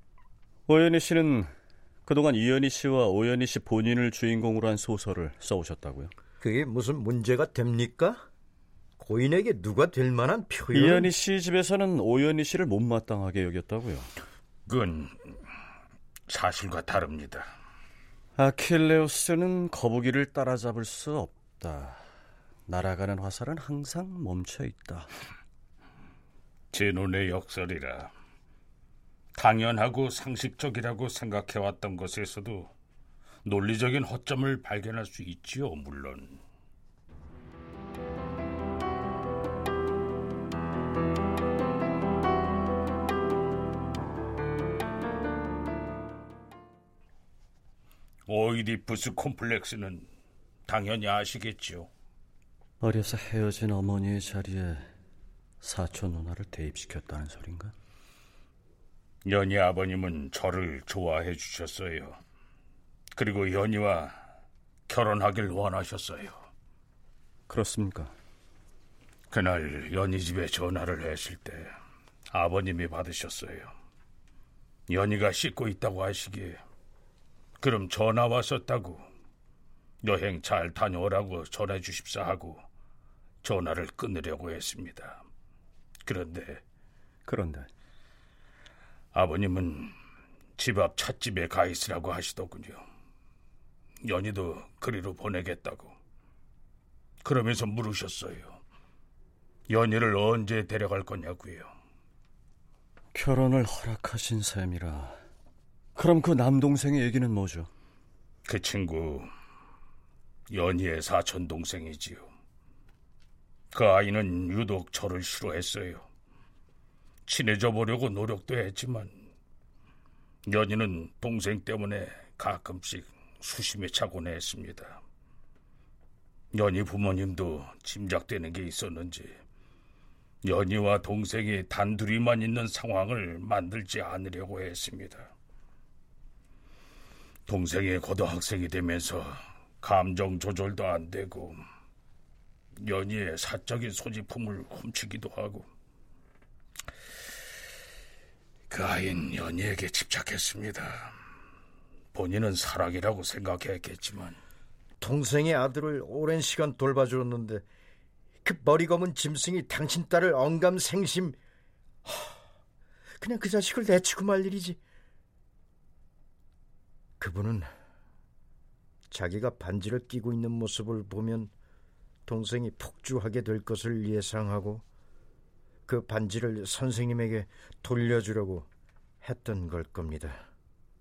오현희 씨는 그동안 이현희 씨와 오현희 씨 본인을 주인공으로 한 소설을 써오셨다고요? 그게 무슨 문제가 됩니까? 고인에게 누가 될 만한 표현? 이현희 씨 집에서는 오현희 씨를 못마땅하게 여겼다고요. 그건 사실과 다릅니다. 아킬레우스는 거북이를 따라잡을 수 없다. 날아가는 화살은 항상 멈춰 있다. 제 눈의 역설이라 당연하고 상식적이라고 생각해왔던 것에서도 논리적인 허점을 발견할 수 있지요, 물론. 오이디푸스 콤플렉스는 당연히 아시겠죠. 어려서 헤어진 어머니의 자리에 사촌 누나를 대입시켰다는 소린가? 연희 아버님은 저를 좋아해 주셨어요. 그리고 연희와 결혼하길 원하셨어요. 그렇습니까? 그날 연희 집에 전화를 했을 때 아버님이 받으셨어요. 연희가 씻고 있다고 하시기에 그럼 전화 왔었다고 여행 잘 다녀오라고 전해 주십사 하고 전화를 끊으려고 했습니다. 그런데 그런데 아버님은 집 앞 찻집에 가 있으라고 하시더군요. 연희도 그리로 보내겠다고. 그러면서 물으셨어요. 연희를 언제 데려갈 거냐고요. 결혼을 허락하신 셈이라. 그럼 그 남동생의 얘기는 뭐죠? 그 친구 연희의 사촌 동생이지요. 그 아이는 유독 저를 싫어했어요. 친해져 보려고 노력도 했지만 연희는 동생 때문에 가끔씩 수심에 차곤 했습니다. 연희 부모님도 짐작되는 게 있었는지 연희와 동생이 단둘이만 있는 상황을 만들지 않으려고 했습니다. 동생이 고등학생이 되면서 감정 조절도 안 되고 연희의 사적인 소지품을 훔치기도 하고 그 아이는 연희에게 집착했습니다. 본인은 사랑이라고 생각했겠지만 동생의 아들을 오랜 시간 돌봐주었는데 그 머리 검은 짐승이 당신 딸을 언감생심 하, 그냥 그 자식을 내치고 말 일이지 그분은 자기가 반지를 끼고 있는 모습을 보면 동생이 폭주하게 될 것을 예상하고 그 반지를 선생님에게 돌려주려고 했던 걸 겁니다.